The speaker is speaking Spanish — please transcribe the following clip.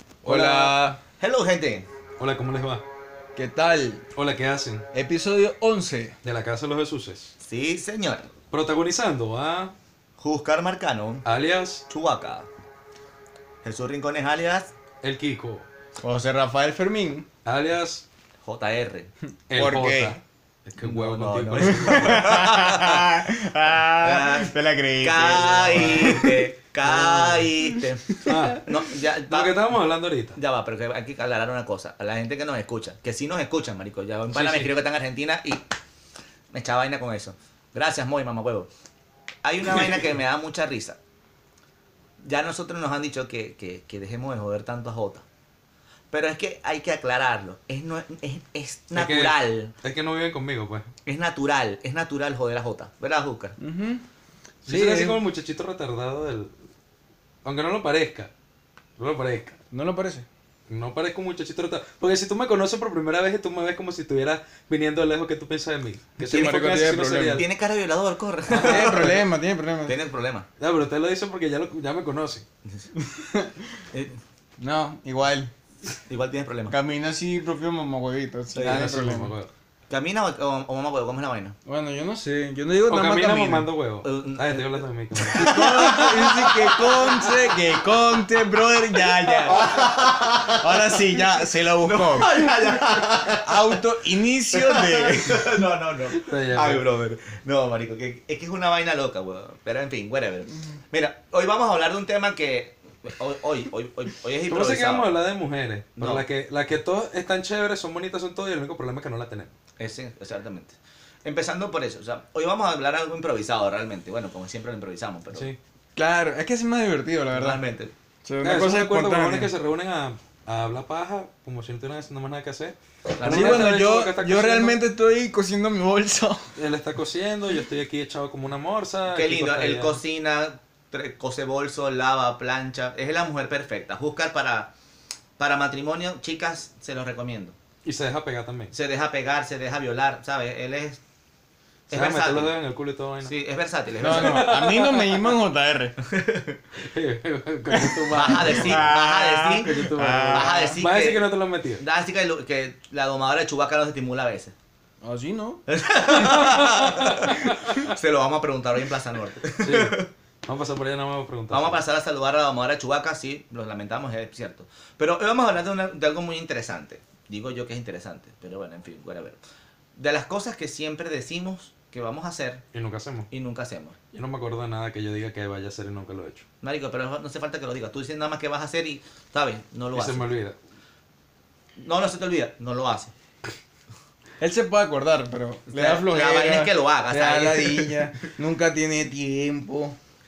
Hola. Hello, gente. Hola, ¿cómo les va? ¿Qué tal? Hola, ¿qué hacen? Episodio 11. De la Casa de los Jesuses. Sí, señor. Protagonizando a Juscar Marcano, alias Chubaca. Jesús Rincones, alias El Kiko, José Rafael Fermín. alias JR. El ¿Por Jota. qué? Es que un huevo No, contigo. no, Ah, te la creí. Caíste, caíste. Ah, No, ya lo que va. estábamos hablando ahorita. Ya va, pero que hay que aclarar una cosa. A la gente que nos escucha, que sí nos escuchan, marico. Ya un Sí, pana me sí. escribió que está en Argentina y me echaba vaina con eso. Gracias, Moy, mamá huevo. Hay una vaina que me da mucha risa. Ya nosotros nos han dicho que, que- que dejemos de joder tanto a Jota. Pero es que hay que aclararlo. Es, no- es, es Es que- natural. Es que, no viven conmigo, pues. Es natural. Es natural joder a Jota. ¿Verdad, Júcar? Ujú. Sí, Sí, soy así es- como el muchachito retardado del... Aunque no lo parezca. No lo parezca. ¿No lo parece? No parezco un muchachito retardado. Porque si tú me conoces por primera vez y tú me ves como si estuvieras viniendo de lejos, ¿qué tú piensas de mí? Que soy Sí, un fucking marico, tiene asesino problemas. serial. Tiene cara de violador, corre. Tiene problema, tiene problema. Tiene el problema. No, pero usted lo dice porque ya, lo- ya me conoce. Eh, No, igual. igual tienes problema. Camina así propio mamahuevito. Sí, Ya tiene no sé cómo, problema. huevo. ¿Camina o, o, o mamá huevo? ¿Cómo es la vaina? Bueno, yo no sé. Yo Pues no digo O nada más camina camina. mamando huevo. Eh, Ah, estoy hablando de mí. Que conte, dice que conte, que conte, brother. Ya, ya. Ahora sí, ya se lo buscó. Auto inicio de. no, no, no. Ya, ya, Ay, ya. brother. No, marico, que, es que es una vaina loca, weón. Pero en fin, whatever. Mira, hoy vamos a hablar de un tema que. Hoy, hoy, hoy, hoy, hoy ¿Cómo se es que improvisado. vamos a hablar de mujeres? Por No. la que, la que todas están chéveres, son bonitas, son todo, y el único problema es que no la tenemos. Eh, sí, exactamente. Empezando por eso, o sea, hoy vamos a hablar algo improvisado realmente. Bueno, como siempre lo improvisamos, pero. Sí. Claro, es que es más divertido, la verdad. Realmente. O sea, Una una cosa acuerdo con espontánea. que se reúnen a, a hablar paja, como si no tuvieran nada más nada que hacer. La Sí, neta, bueno, de yo, hecho, que está yo cosiendo. realmente estoy cosiendo mi bolso. Él está cosiendo, yo estoy aquí echado como una morsa. Qué el tipo lindo, está él allá. cocina, tre- cose bolso, lava, plancha. Es la mujer perfecta. Buscar para, para matrimonio, chicas, se los recomiendo. Y se deja pegar también. Se deja pegar, se deja violar, ¿sabes? Él es. Se Es deja meter los versátil. dedos en el culo y todo. vaina. Sí, es versátil, es No, versátil. no, a mí no me llaman JR. Coño, tu Vas a madre. decir, Ah, vas a Coño, decir. tu madre. vas a decir Vas a que- decir que no te lo han metido. Vas a decir que, lo- que la domadora de Chubaca los estimula a veces. Así no. Se lo vamos a preguntar hoy en Plaza Norte. Sí. Vamos a pasar por allá, no me voy a preguntar. Vamos a pasar a saludar a la domadora de Chubaca, sí, los lamentamos, es cierto. Pero hoy vamos a hablar de, una- de algo muy interesante. Digo yo que es interesante, pero bueno, en fin, whatever. De las cosas que siempre decimos que vamos a hacer Y nunca hacemos. y nunca hacemos. Yo no me acuerdo de nada que yo diga que vaya a hacer y nunca lo he hecho. Marico, pero no hace falta que lo digas. Tú dices nada más que vas a hacer y, ¿sabes? No lo Y se haces. me olvida. No, no se te olvida. No lo haces. Él se puede acordar, pero le La- da la flojera. vaina es que lo haga, Le da ¿sabes? ladilla, nunca tiene tiempo.